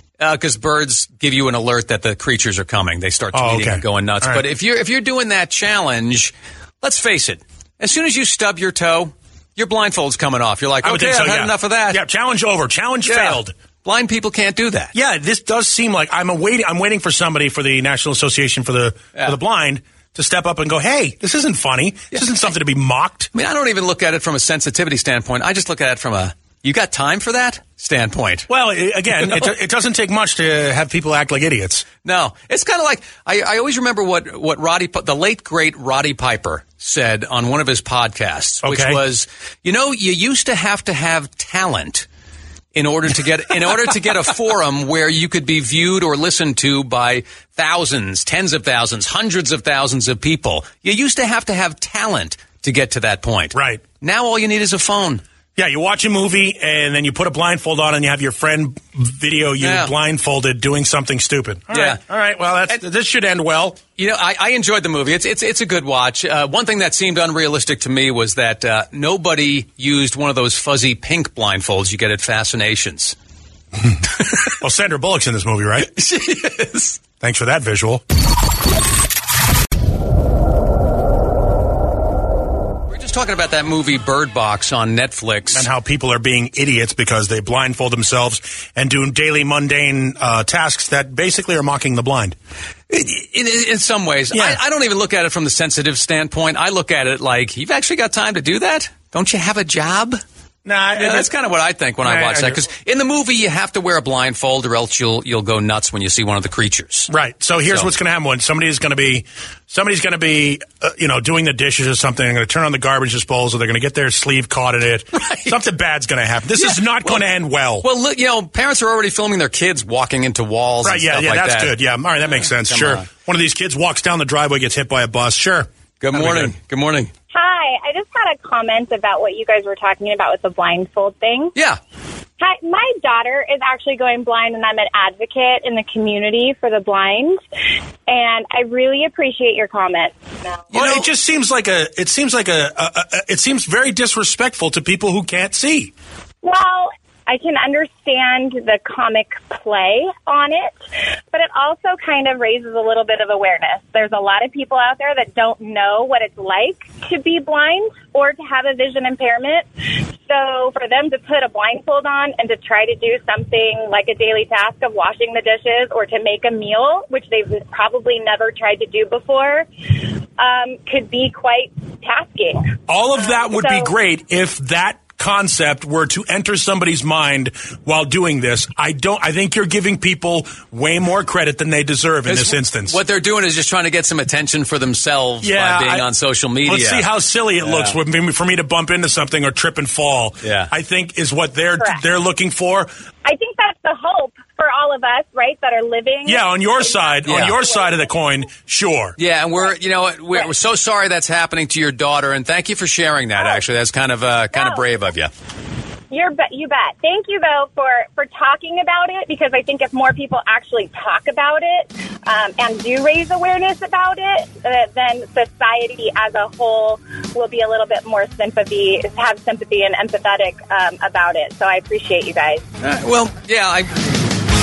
because birds give you an alert that the creatures are coming. They start Oh, tweeting okay. and going nuts. All right. But if you're if you're doing that challenge, let's face it, as soon as you stub your toe, your blindfold's coming off. You're like, would okay, think I've had yeah. enough of that. Yeah, challenge over. Challenge Yeah. failed. Blind people can't do that. Yeah, this does seem like I'm waiting. I'm waiting for somebody for the National Association for the Yeah. for the Blind to step up and go, "Hey, this isn't funny. This isn't something to be mocked." I mean, I don't even look at it from a sensitivity standpoint. I just look at it from a you got time for that standpoint. Well, i again, it, it doesn't take much to have people act like idiots. No, it's kind of like I, I always remember what what Roddy, Pi- the late great Roddy Piper, said on one of his podcasts, which Okay. was, you know, you used to have to have talent in order to get in order to get a forum where you could be viewed or listened to by thousands, tens of thousands, hundreds of thousands of people. You used to have to have talent to get to that point. Right. Now all you need is a phone. Yeah, you watch a movie and then you put a blindfold on and you have your friend video you Yeah. blindfolded doing something stupid. All right, Yeah. all right. Well, that's, this should end well. You know, I, I enjoyed the movie. It's it's it's a good watch. Uh, one thing that seemed unrealistic to me was that uh, nobody used one of those fuzzy pink blindfolds you get at Fascinations. Well, Sandra Bullock's in this movie, right? she is. Thanks for that visual. We We're just talking about that movie Bird Box on Netflix. and how people are being idiots because they blindfold themselves and do daily mundane uh, tasks that basically are mocking the blind. in, in, in some ways, Yeah. I, I don't even look at it from the sensitive standpoint. I look at it like you've actually got time to do that. Don't you have a job? Nah, Yeah, that's kind of what I think when I, I- watch I that. do. Because in the movie, you have to wear a blindfold, or else you'll you'll go nuts when you see one of the creatures. Right. So here's So- what's going to happen: when somebody's going to be, somebody's going to be, uh, you know, doing the dishes or something. They're going to turn on the garbage disposal. They're going to get their sleeve caught in it. Something bad's going to happen. This is Yeah. not going to end well. Well, look, you know, parents are already filming their kids walking into walls. right? and Yeah. stuff Yeah. like that's that. good. Yeah. All right. That makes sense. Come Sure. on. One of these kids walks down the driveway, gets hit by a bus. Sure. Good That'd be morning. Good. morning. Hi, I just had a comment about what you guys were talking about with the blindfold thing. Yeah. Hi, my daughter is actually going blind, and I'm an advocate in the community for the blind. And I really appreciate your comment. Well, know- it just seems like a. It seems like a, a, a. It seems very disrespectful to people who can't see. Well, I can understand the comic play on it, but it also kind of raises a little bit of awareness. There's a lot of people out there that don't know what it's like to be blind or to have a vision impairment. So for them to put a blindfold on and to try to do something like a daily task of washing the dishes or to make a meal, which they've probably never tried to do before, um, could be quite tasking. All of that would be So- great if that concept were to enter somebody's mind while doing this. I don't. I think you're giving people way more credit than they deserve in this instance. What they're doing is just trying to get some attention for themselves by being I- on social media. Let's see how silly it Yeah. looks when- for me to bump into something or trip and fall. Yeah. I think is what they're Correct. they're looking for. I think that's the hope for all of us, right? That are living. Yeah, on your side, Yeah. on your side of the coin, sure. Yeah, and we're you know what, we're, we're so sorry that's happening to your daughter, and thank you for sharing Oh. that. Actually, that's kind of uh, kind of No. brave of you. You're bet. You bet. Thank you though for for talking about it because I think if more people actually talk about it um, and do raise awareness about it, uh, then society as a whole will be a little bit more sympathy, have sympathy and empathetic um, about it. So I appreciate you guys. Uh, well, yeah, I. uh,